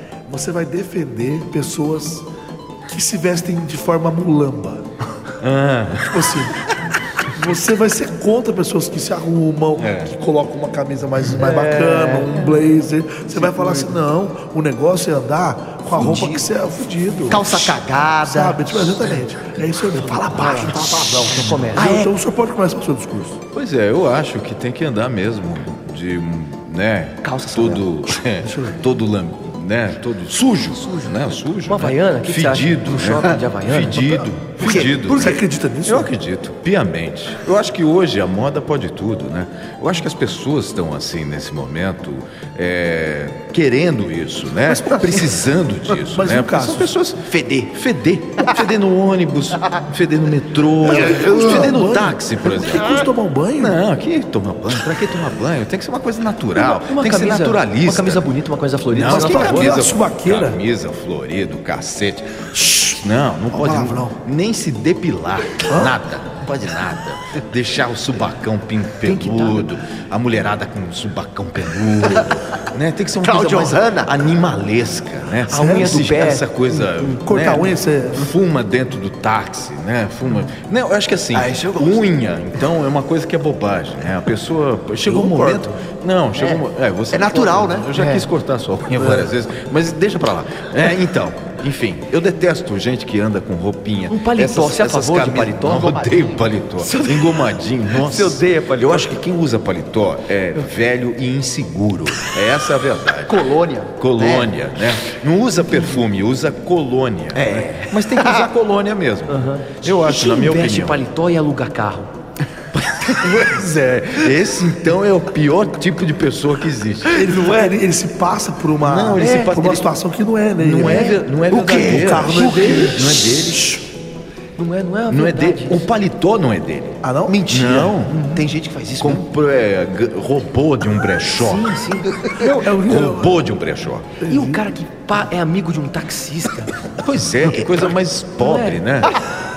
você vai defender pessoas que se vestem de forma mulamba. Tipo assim. Você vai ser contra pessoas que se arrumam, É. que colocam uma camisa mais, mais bacana, um blazer. Você vai falar assim: não, o negócio é andar com a roupa que você é fudido. Calça cagada. Sabe? Tipo, exatamente. É isso aí mesmo. Fala baixo, fala palavrão. Então começa. Ah, é, Então o senhor pode começar o seu discurso. Pois é, eu acho que tem que andar mesmo de, né, Calça todo, é, todo lam, né, todo sujo, sujo, né, sujo. Uma né? Havaiana? O que que você acha? Fedido, Um né? shopping de Havaiana? Fedido, fedido. Você acredita nisso? Eu acredito, piamente. Eu acho que hoje a moda pode tudo, né? Eu acho que as pessoas estão assim nesse momento, é, querendo isso, né? Precisando disso, Mas né? no caso? São pessoas Feder. feder, feder no ônibus, feder no metrô, feder no táxi, por exemplo. Custa tomar um banho? Não, que tomar banho? Pra que tomar banho? Tem que ser uma coisa natural. Uma tem que camisa, ser naturalista. Uma camisa bonita, uma coisa florida. Não, mas que por favor, camisa, a subaqueira. camisa florida, o cacete. Shhh, Não, não pode palavrão. nem se depilar. Nada. Não pode nada. Deixar o subacão pin- que dar. peludo, a mulherada com o subacão peludo. né? Tem que ser uma Claudio coisa mais Hanna. animalesca, né? A unha do Esse- pé. Essa coisa. cortar né? a unha, você- Fuma dentro do táxi, né? Fuma. Não, eu acho que assim, Ah, isso eu gosto. unha, então, é uma coisa que é bobagem, né? A pessoa. Chegou um momento. Não, chegou um mo- é, você É natural, né? Eu já quis cortar sua unha várias vezes, mas deixa pra lá. É, então, enfim, eu detesto gente que anda com roupinha. Um paletó, você é a favor de paletó? Não, eu odeio paletó. Engomadinho, nossa. Você odeia paletó? Eu acho que quem usa paletó é velho e inseguro. É essa a verdade. Colônia. Colônia, né? Não usa perfume, usa colônia. É. Mas tem que usar colônia mesmo. Eu E acho, quem na minha veste opinião. paletó e aluga carro? Pois é. Esse então é o pior tipo de pessoa que existe. Ele não é, ele, ele se passa por uma, Não, ele se é, passa- por uma ele- situação que não é, né? Não é, Ele- ver- não é o quê? verdadeiro. O carro não é Por quê? dele. Não é dele. Não é, não é a Não é verdade. dele. O paletó não é dele. Ah, não? Mentira. Não. Tem gente que faz isso mesmo. Comprou, é, g- roubou de um brechó. Sim, sim. É o Roubou de um brechó. E o cara que pá, é amigo de um taxista? Pois é, que coisa mais pobre, né?